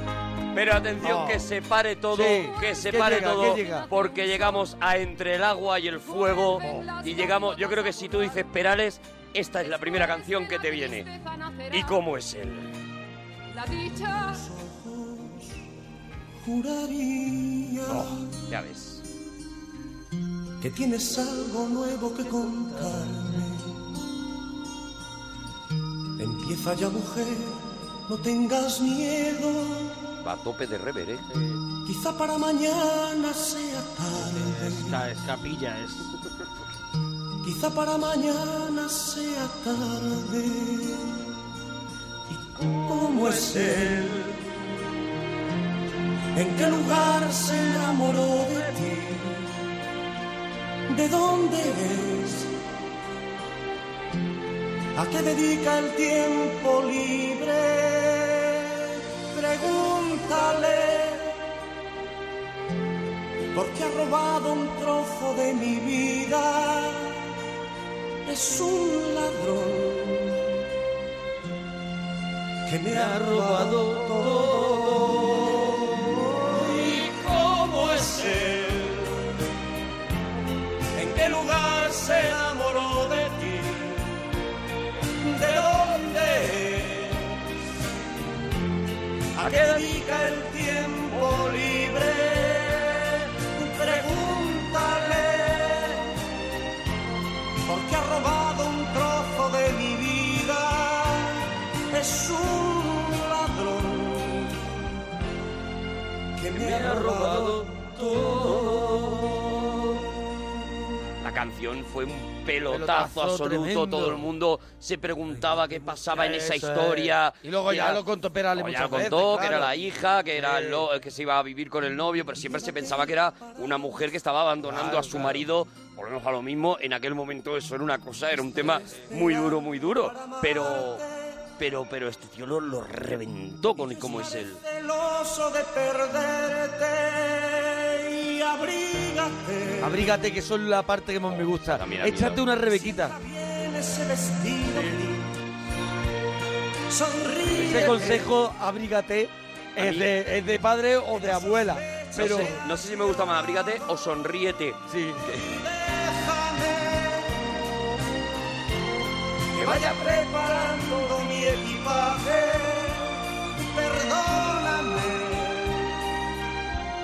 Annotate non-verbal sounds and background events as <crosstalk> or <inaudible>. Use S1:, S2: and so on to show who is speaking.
S1: Pero atención, que se pare todo,
S2: Sí.
S1: que se
S2: ¿Qué
S1: pare
S2: llega?
S1: todo,
S2: ¿Qué llega?
S1: porque llegamos a entre el agua y el fuego y llegamos, yo creo que si tú dices Perales, esta es la primera canción que te viene. ¿Y cómo es él?
S3: La dicha
S4: Juraría
S1: Oh, Ya ves.
S4: que tienes algo nuevo que contarme. Empieza ya, mujer, no tengas miedo.
S1: Va a tope de rever, ¿eh?
S4: Quizá para mañana sea tarde.
S2: Esta es capilla, es.
S4: Quizá para mañana sea tarde. ¿Y cómo es él? ¿En qué lugar se enamoró de ti? ¿De dónde es? ¿A qué dedica el tiempo libre? Pregúntale. Porque ha robado un trozo de mi vida. Es un ladrón que me ha robado todo. ¿Y cómo es él? ¿En qué lugar se enamoró de ti? ¿De dónde es? ¿A qué dedica el tiempo libre? Pregúntale porque ha robado un trozo de mi vida. Es un ladrón que me ha robado todo.
S1: La canción fue un pelotazo,
S2: Pelotazo
S1: absoluto,
S2: tremendo.
S1: todo el mundo se preguntaba qué pasaba en esa
S2: Eso
S1: historia.
S2: es. Y luego ya
S1: Era-
S2: lo contó Perales
S1: Como ya
S2: muchas
S1: lo contó,
S2: veces,
S1: que era
S2: claro.
S1: la hija, que era el lo- que se iba a vivir con el novio, pero siempre se pensaba que era una mujer que estaba abandonando
S2: Claro,
S1: a su
S2: claro.
S1: marido. Volvemos a lo mismo, en aquel momento eso era una cosa, era un tema muy duro, muy duro. Pero, pero, pero este tío lo, lo reventó con cómo es él.
S4: Celoso de perderte y abrígate.
S2: Abrígate, que eso es la parte que más me gusta. Échate una rebequita.
S4: En ese vestido. Sonríe.
S2: Ese consejo, abrígate, es de, es de padre o de abuela. Pero.
S1: no, sé, no sé si me gusta más, abrígate o sonríete.
S2: Sí.
S1: <laughs>
S4: que vaya preparando mi equipaje. Perdóname.